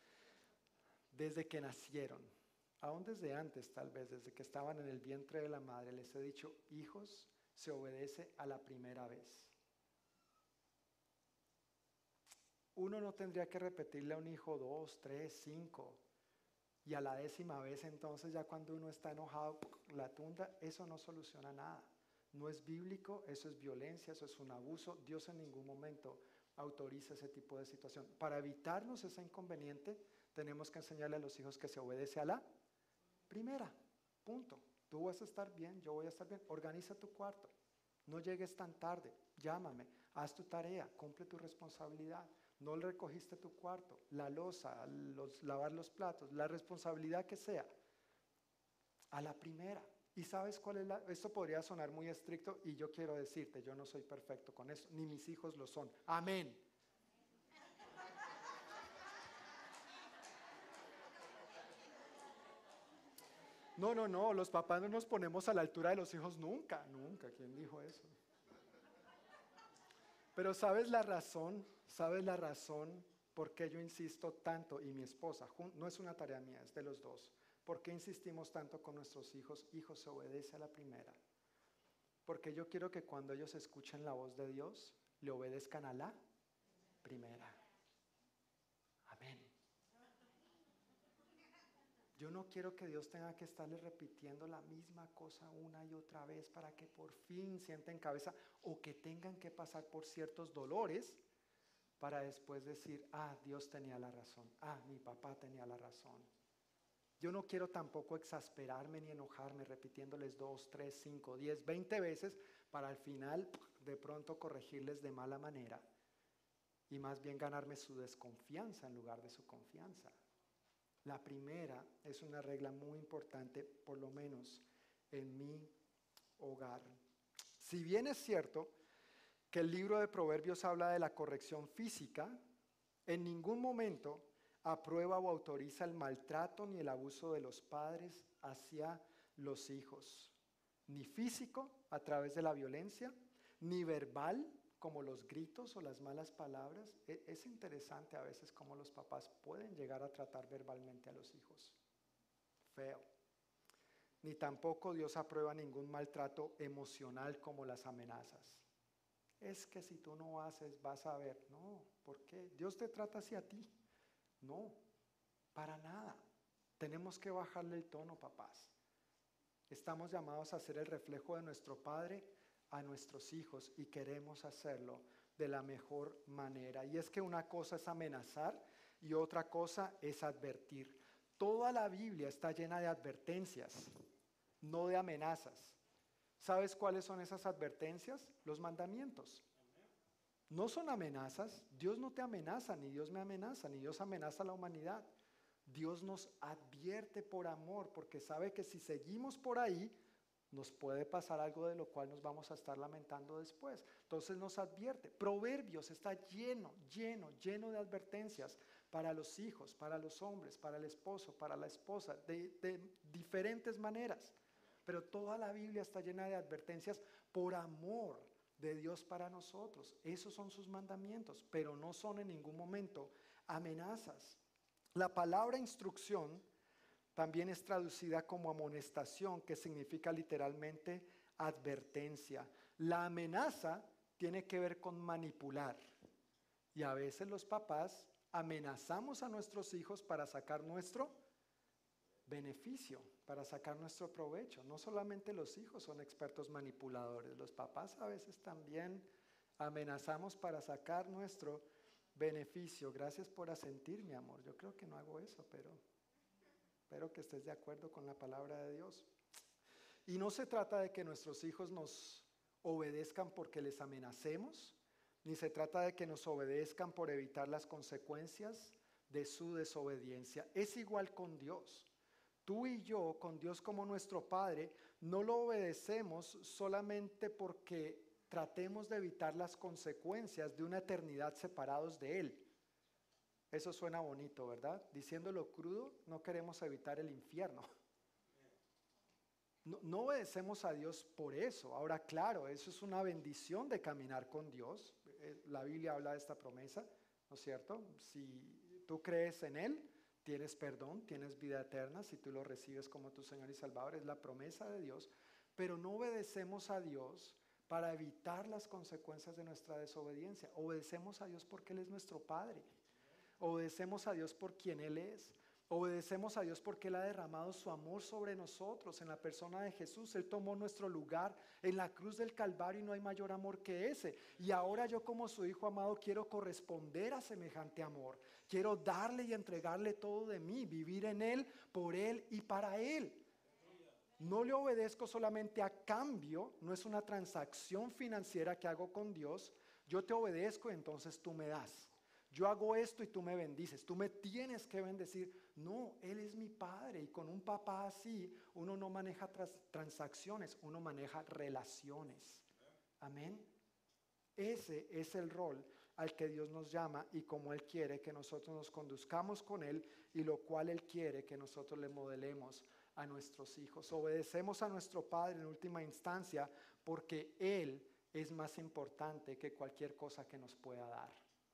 Desde que nacieron, aún desde antes tal vez, desde que estaban en el vientre de la madre, les he dicho, hijos, se obedece a la primera vez. Uno no tendría que repetirle a un hijo dos, tres, cinco. Y a la décima vez entonces ya cuando uno está enojado, la tunda, eso no soluciona nada. No es bíblico, eso es violencia, eso es un abuso. Dios en ningún momento autoriza ese tipo de situación. Para evitarnos ese inconveniente, tenemos que enseñarle a los hijos que se obedece a la primera. Punto. Tú vas a estar bien, yo voy a estar bien. Organiza tu cuarto. No llegues tan tarde. Llámame. Haz tu tarea. Cumple tu responsabilidad no recogiste tu cuarto, la losa, lavar los platos, la responsabilidad que sea, a la primera. ¿Y sabes cuál es la? Esto podría sonar muy estricto y yo quiero decirte, yo no soy perfecto con eso, ni mis hijos lo son. Amén. No, no, no, los papás no nos ponemos a la altura de los hijos nunca, nunca. ¿Quién dijo eso? Pero ¿sabes la razón? ¿Sabes la razón por qué yo insisto tanto y mi esposa? No es una tarea mía, es de los dos. ¿Por qué insistimos tanto con nuestros hijos? Hijos, se obedece a la primera. Porque yo quiero que cuando ellos escuchen la voz de Dios, le obedezcan a la primera. Amén. Yo no quiero que Dios tenga que estarle repitiendo la misma cosa una y otra vez para que por fin sienten cabeza o que tengan que pasar por ciertos dolores para después decir, ah, Dios tenía la razón, ah, mi papá tenía la razón. Yo no quiero tampoco exasperarme ni enojarme repitiéndoles dos, tres, cinco, diez, veinte veces para al final de pronto corregirles de mala manera y más bien ganarme su desconfianza en lugar de su confianza. La primera es una regla muy importante, por lo menos en mi hogar. Si bien es cierto que el libro de Proverbios habla de la corrección física, en ningún momento aprueba o autoriza el maltrato ni el abuso de los padres hacia los hijos, ni físico a través de la violencia, ni verbal como los gritos o las malas palabras, e, es interesante a veces cómo los papás pueden llegar a tratar verbalmente a los hijos. Feo. Ni tampoco Dios aprueba ningún maltrato emocional como las amenazas. Es que si tú no haces, vas a ver. No, ¿por qué? Dios te trata así a ti. No, para nada. Tenemos que bajarle el tono, papás. Estamos llamados a ser el reflejo de nuestro Padre a nuestros hijos y queremos hacerlo de la mejor manera. Y es que una cosa es amenazar y otra cosa es advertir. Toda la Biblia está llena de advertencias, no de amenazas. ¿Sabes cuáles son esas advertencias? Los mandamientos. No son amenazas. Dios no te amenaza, ni Dios me amenaza, ni Dios amenaza a la humanidad. Dios nos advierte por amor, porque sabe que si seguimos por ahí, nos puede pasar algo de lo cual nos vamos a estar lamentando después. Entonces nos advierte. Proverbios está lleno, lleno, lleno de advertencias para los hijos, para los hombres, para el esposo, para la esposa, de, diferentes maneras. Pero toda la Biblia está llena de advertencias por amor de Dios para nosotros. Esos son sus mandamientos, pero no son en ningún momento amenazas. La palabra instrucción también es traducida como amonestación, que significa literalmente advertencia. La amenaza tiene que ver con manipular. Y a veces los papás amenazamos a nuestros hijos para sacar nuestro beneficio, para sacar nuestro provecho. No solamente los hijos son expertos manipuladores, los papás a veces también amenazamos para sacar nuestro beneficio. Gracias por asentir, mi amor. Yo creo que no hago eso, pero espero que estés de acuerdo con la palabra de Dios. Y no se trata de que nuestros hijos nos obedezcan porque les amenacemos, ni se trata de que nos obedezcan por evitar las consecuencias de su desobediencia. Es igual con Dios. Tú y yo, con Dios como nuestro Padre, no lo obedecemos solamente porque tratemos de evitar las consecuencias de una eternidad separados de Él. Eso suena bonito, ¿verdad? Diciéndolo crudo, no queremos evitar el infierno. No, no, obedecemos a Dios por eso. Ahora, claro, eso es una bendición de caminar con Dios. Eh, la Biblia habla de esta promesa, ¿no es cierto? Si tú crees en Él, tienes perdón, tienes vida eterna, si tú lo recibes como tu Señor y Salvador, es la promesa de Dios, pero no obedecemos a Dios para evitar las consecuencias de nuestra desobediencia. Obedecemos a Dios porque Él es nuestro Padre. Obedecemos a Dios por quien Él es. Obedecemos a Dios porque Él ha derramado su amor sobre nosotros en la persona de Jesús. Él tomó nuestro lugar en la cruz del Calvario y no hay mayor amor que ese. Y ahora yo como su Hijo amado quiero corresponder a semejante amor. Quiero darle y entregarle todo de mí, vivir en Él, por Él y para Él. No le obedezco solamente a cambio, no es una transacción financiera que hago con Dios. Yo te obedezco entonces tú me das. Yo hago esto y tú me bendices. Tú me tienes que bendecir. No, Él es mi Padre y con un papá así uno no maneja transacciones, uno maneja relaciones. Amén. Ese es el rol al que Dios nos llama y como Él quiere que nosotros nos conduzcamos con Él y lo cual Él quiere que nosotros le modelemos a nuestros hijos. Obedecemos a nuestro Padre en última instancia porque Él es más importante que cualquier cosa que nos pueda dar.